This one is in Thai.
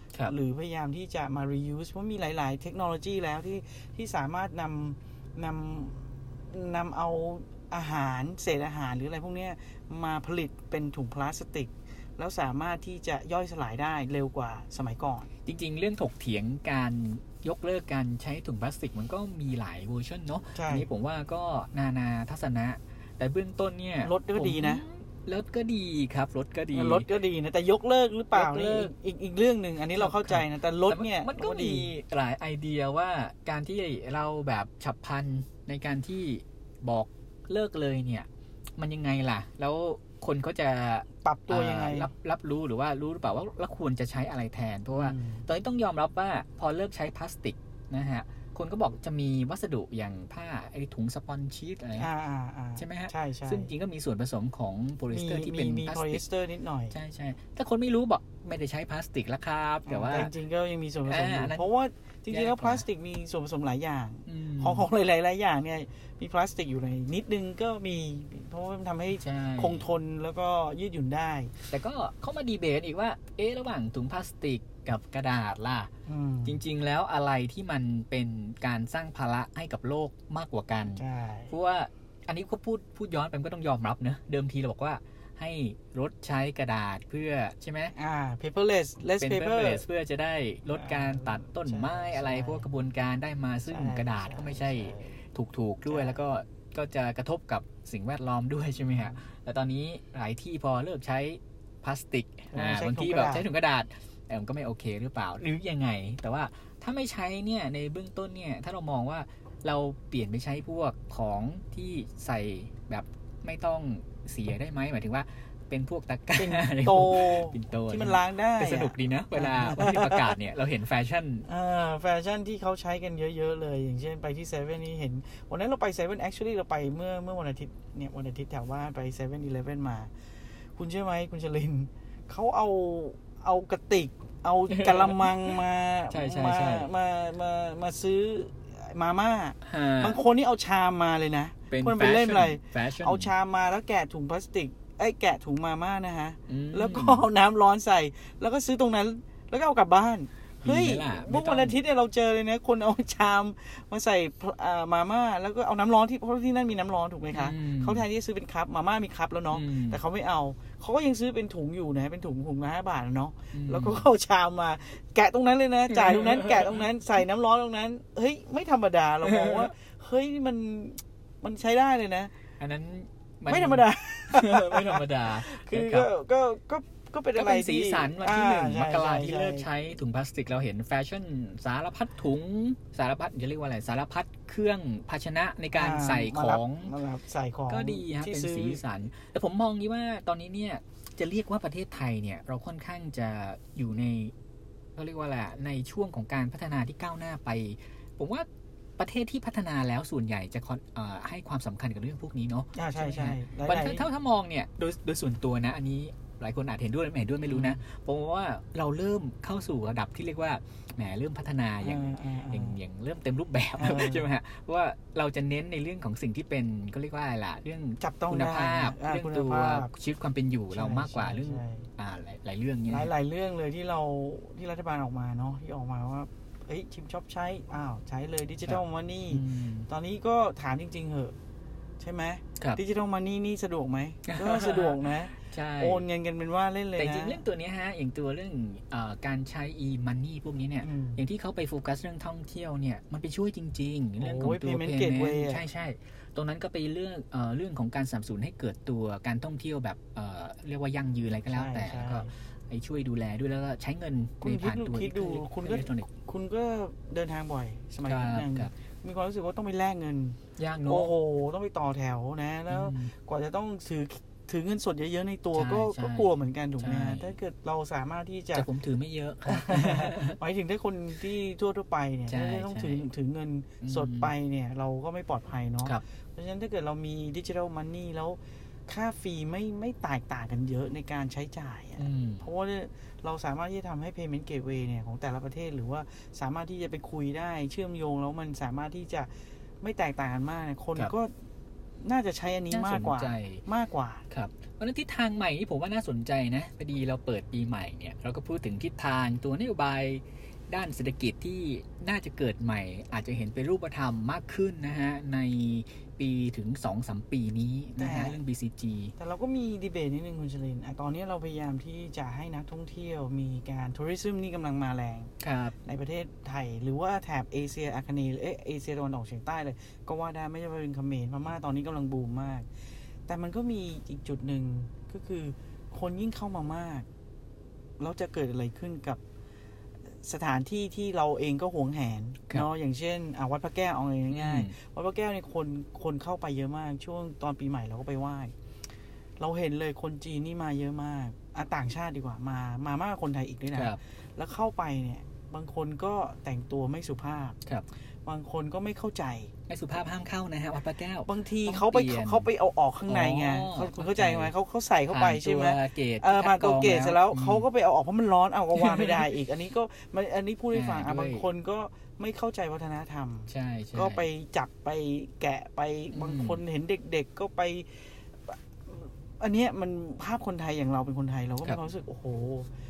ครับ หรือพยายามที่จะมา reuse เพราะมีหลาย ๆ เทคโนโลยีแล้วที่ที่สามารถนำนำนำเอาอาหารเศษอาหารหรืออะไรพวกเนี้ยมาผลิตเป็นถุงพลาสติก แล้วสามารถที่จะย่อยสลายได้เร็วกว่าสมัยก่อน จริงๆ เรื่องถกเถียงการยกเลิกการใช้ถุงพลาสติกมันก็มีหลายเวอร์ชันเนาะ ใช่ อันนี้ผมว่าก็นานาทัศนะ แต่เบื้องต้นเนี่ย ลดก็ดีนะ ผมลดก็ดีครับลดก็ดี ลดก็ดีนะ แต่ยกเลิกหรือเปล่าย กเลิ นี่ ก อีกอีกเรื่องหนึ่งอันนี้เราเข้า ครับ ใจนะ แต่ลด แต่มั เนี่ย มันก็ ว่า มี ดี หลายไอเดียว่าการที่เราแบบฉับพลันในการที่บอกเลิกเลยเนี่ย มันยังไงล่ะ แล้วคนเขาจะ ปรับตัวยังไง อ่ารับรับรู้หรือว่ารู้หรือเปล่าว่าเราควรจะใช้อะไรแทนเพราะว่า อืม ตอนนี้ต้องยอมรับว่าพอเลิกใช้พลาสติก นะฮะ คนก็บอกจะมีวัสดุอย่างผ้าไอ้ถุงสปอนชีตอะไร อ่าอ่าอ่า ใช่ไหมฮะ ใช่ใช่ ซึ่งจริงก็มีส่วนผสมของโพลีเอสเตอร์ที่เป็น มี พลา โพ ส ลี ติ เอก สเตอร์นิดหน่อย ใช่ใช่ถ้าคนไม่รู้บอกไม่ได้ใช้พลาสติกแล้วครับ แต่ว่า แต่จริงๆก็ยังมีส่วนผสมอยู่ อ่าอันนั้น เพราะว่าจริงๆแล้ว แยกกว่า พลาสติกมีส่วนผสมหลายอย่าง ม ของของหลายๆหลายอย่างเนี่ยมีพลาสติกอยู่ในนิดนึงก็มี เพราะว่ามันทำให้ ใช่ คงทนแล้วก็ยืดหยุ่นได้ แต่ก็เข้ามาดีเบตอีกว่า เอ๊ะระหว่างถุงพลาสติกกับกระดาษล่ะ อืม จริง ๆ แล้วอะไรที่มันเป็นการสร้างภาระให้กับโลกมากกว่ากัน ใช่ เพราะว่าอันนี้ก็พูดพูดย้อนไปมันก็ต้องยอมรับเนอะเดิมทีเราบอกว่าให้ลดใช้กระดาษเพื่อใช่ไหม อ่า paperless less เป็น paper paperless เพื่อจะได้ลดการตัดต้นไม้ ใช่ อะไร ใช่ พวกกระบวนการได้มาซึ่ง ใช่ กระดาษก็ไม่ใช่ ใช่ ถูกๆด้วย ใช่ แล้วก็ก็จะกระทบกับสิ่งแวดล้อมด้วยใช่ไหมฮะแต่ตอนนี้หลายที่พอเลิกใช้พลาสติก เออ อ่า ใช้ บางที่ ถุงก แบ ระ บ ดาษ ใช้ถุงกระดาษเออมันก็ไม่โอเคหรือเปล่าหรือยังไง แต่ว่าถ้าไม่ใช้เนี่ยในเบื้องต้นเนี่ยถ้าเรามองว่าเราเปลี่ยนไปใช้พวกของที่ใส่แบบไม่ต้องเสียได้ไหมหมายถึงว่าเป็นพวกตะกร้า เป็น อะไรพ โต วกปินโต ที่มันล้างได้ แต่สนุก อะ ดีนะเวลาวันที่ประกาศเนี่ยเราเห็นแฟชั่น อ่าแฟชั่นที่เขาใช้กันเยอะ ๆ เลย อย่างเช่นไปที่เซเว่นนี่เห็น วันนั้นเราไปเซเว่น actually เราไปเมื่อเมื่อวันอาทิตย์เนี่ยวันอาทิตย์แถวบ้านไปเซเว่นอีเลฟเว่นมา คุณเชื่อไหมคุณชลินเขาเอาเอากระติก เอากะละมังมา ใช่ใช่ มา ใช่ มามามาซื้อมาม่า อ่ บางคนนี่เอาชามมาเลยนะ เป็น คนไปเล่น แฟชั่ อะไร แฟชั่น เอาชามมาแล้วแกะถุงพลาสติกไอ้ยแกะถุงมาม่านะฮะ อืม แล้วก็ เอาน้ำร้อนใส่ แล้วก็ซื้อตรงนั้น แล้วก็เอากลับบ้าน ดีไหม เฮ้ย ล่ะไม่ เมื่อ ต้อง วันอาทิตย์เนี่ยเราเจอเลยนะ คนเอาชามมาใส่เอ่อมาม่า แล้วก็เอาน้ำร้อนที่เพราะที่นั่นมีน้ำร้อนถูกไหมคะ อืม เขาแทนที่จะซื้อเป็นคัพมาม่ามีคัพแล้วเนาะ อืม แต่เขาไม่เอา เขาก็ยังซื้อเป็นถุงอยู่นะ เป็นถุงถุงละห้าบาทอะเนาะ อืม แล้วก็เข้าชามมา แกะตรงนั้นเลยนะ จ่ายตรงนั้น แกะตรงนั้น ใส่น้ำร้อนตรงนั้น เฮ้ย ไม่ธรรมดา เรามองว่า เฮ้ยนี่มัน มันใช้ได้เลยนะ อันนั้นน ไม่ธรรมดา ไม่ธรรมดา คือ นะ ก็ รับ ก็ ก็ ก็เป็น ก็ อะไร เป็นสี ที่ สันวันที่หนึ่ง อ่ มกรา ใช่ ที่เลิก ใช่ ใช้ถุงพลาสติกเราเห็นแฟชั่นสารพัดถุงสารพัดจะเรียกว่าอะไรสารพัดเครื่องภาชนะในการ อ่ ใส่ของ มารับมารับใส่ของ ก็ดีฮะ ที่ เป็น ซื้อ สีสัน แต่ผมมองนี้ว่าตอนนี้เนี่ยจะเรียกว่าประเทศไทยเนี่ยเราค่อนข้างจะอยู่ในเขาเรียกว่าแหละไรในช่วงของการพัฒนาที่ก้าวหน้าไป ผมว่าประเทศที่พัฒนาแล้วส่วนใหญ่จะคอนเอ่อให้ความสำคัญกับเรื่องพวกนี้เนาะ อ่าใช่ใช่หลยๆ วันถ้าถ้าถ้ามองเนี่ยโดยโดยส่วนตัวนะ อันนี้หลายคนอาจเห็นด้วยไม่เห็นด้วยไม่รู้นะผมว่าเราเริ่มเข้าสู่ระดับที่เรียกว่าแหมเริ่มพัฒนาอย่าง อ อาย่ย่าง งอย่างเริ่มเต็มรูปแบบ อ่า ใช่ไหมฮะว่าเราจะเน้นในเรื่องของสิ่งที่เป็นก็เรียกว่าอะไรล่ะเรื่อง จับต้อง คุณภาพ ได้อ่ เรื่อง คุณ ตัว ภาพ ชีวิตความเป็นอยู่เรามากกว่าเรื่อง ใช่ อ่าหลายหลายเรื่องเนี่ย หลายหลายๆเรื่องเลยที่เราที่รัฐบาลออกมาเนาะที่ออกมาว่าเอ้ยชิมช็อปใช้อ้าวใช้เลยดิจิทัลมันนี่ อืม ตอนนี้ก็ถามจริง ๆเหอะใช่ไหม ครับ ดิจิทัลมันนี่นี่สะดวก ไหมก็สะดวกนะ ใช่ โอนเงินกันเป็นว่าเล่นเลย แต่นะจริงๆเรื่องตัวเนี้ยฮะอย่างตัวเรื่องเออการใช้ e money พวกนี้เนี่ย อืม อย่างที่เขาไปโฟกัสเรื่องท่องเที่ยวเนี่ยมันไปช่วยจริง ๆ เรื่องของ โอ้ย ตัว payment payment gateway อะ ใช่ใช่ตรงนั้นก็ไปเรื่องเอ่อเรื่องของการสนับสนุนให้เกิดตัวการท่องเที่ยวแบบเอ่อเรียกว่ายั่งยืนอะไรก็แล้วแต่ ใช่ แล้ว ใช่ ก็ไอ้ช่วยดูแลด้วยแล้วก็ใช้เงิน คุณ ในผ่านตัว คิดดูคิดดูคุณก็ อิเล็กทรอนิกส์ คุณก็เดินทางบ่อยสมัยนั้นยัง ครับ มีความรู้สึกว่าต้องไปแลกเงิน ยากเนอะ โอ้โห ต้องไปต่อแถวนะ แล้ว อืม กว่าจะต้องถือถือเงินสดเยอะๆในตัวก็ ใช่ ก็กลัวเหมือนกันถูกไหม ใช่ ฮะถ้าเกิดเราสามารถที่จะ แต่ผมถือไม่เยอะครับ หมายถึงถ้าคนที่ทั่วทั่วๆไปเนี่ย ใช่ ถ้าได้ต้อง ใช่ ถือถือเงินสด อืม ไปเนี่ย เราก็ไม่ปลอดภัยเนาะ ครับ เพราะฉะนั้นถ้าเกิดเรามีดิจิทัลมันนี่แล้วค่าฟรีไม่ไม่แตกต่างกันเยอะในการใช้จ่ายอะ อืม เพราะว่าเราสามารถที่จะทำให้ payment gateway เนี่ยของแต่ละประเทศหรือว่าสามารถที่จะไปคุยได้เชื่อมโยงแล้วมันสามารถที่จะไม่แตกต่างกันมากเนี่ยคน ครับ ก็น่าจะใช้อันนี้ น่า มา ส ก น กว่า ใจ มากกว่า ครับเพราะฉะนั้นทิศทางใหม่นี่ผมว่าน่าสนใจนะพอดีเราเปิดปีใหม่เนี่ยเราก็พูดถึงทิศทางตัวนโยบายด้านเศรษฐกิจที่น่าจะเกิดใหม่ อาจจะเห็นเป็นรูปธรรมมากขึ้นนะฮะ ในปีถึง 2-3สามปีนี้นะฮะ แต่ เรื่อง BCG แต่เราก็มีดีเบตนิดนึงคุณชลินอ่ะตอนนี้เราพยายามที่จะให้นักท่องเที่ยวมีการทัวริซึมนี่กำลังมาแรง ครับ ในประเทศไทย หรือว่าแถบเอเชียอาคเนย์เอยเอเชียตะวันออกเฉียงใต้เลย ก็ว่าได้ไม่ใช่ว่าเป็นเขมรพม่าตอนนี้กำลังบูมมาก แต่มันก็มีอีกจุดหนึ่งก็คือคนยิ่งเข้ามามาก แล้วจะเกิดอะไรขึ้นกับสถานที่ที่เราเองก็หวงแหน ครับ เนาะอย่างเช่นอ่ะวัดพระแก้วเอาง่ายๆ อืม วัดพระแก้วเนี่ยคนคนเข้าไปเยอะมาก ช่วงตอนปีใหม่เราก็ไปไหว้ เราเห็นเลยคนจีนนี่มาเยอะมากอะต่างชาติดีกว่ามา มามากกว่าคนไทยอีกด้วยนะครับ แล้วเข้าไปเนี่ย บางคนก็แต่งตัวไม่สุภาพ ครับ บางคนก็ไม่เข้าใจ ไอ้สุภาพห้ามเข้านะฮะวัดพระแก้ว บางที ต้อง เขาไป เปลี่ยน เขาไปเอาออกข้างในไง อ๋อ เขาคุณ เข้า เข้าใจไหม ใจ เขาเขาใส่เข้าไปใช่ไหม ผ่านตัวเกต เออมาโกเกตเสร็จแล้วเขาก็ อื ไปเอาออกเพราะมันร้อนเอาก็ว่าไม่ได้อี ก อันนี้ก็มันอันนี้พูดให้ฟัง อ่า อ่ะ ด้วย บางคนก็ไม่เข้าใจวัฒนธรรม มใช่ใช่ ก็ไปจับไปแกะไป อืม บางคนเห็นเด็ก ๆ ก็ไป อันเนี้ยมันภาพคนไทยอย่างเราเป็นคนไทยเราก็มีความรู้สึกโอ้โห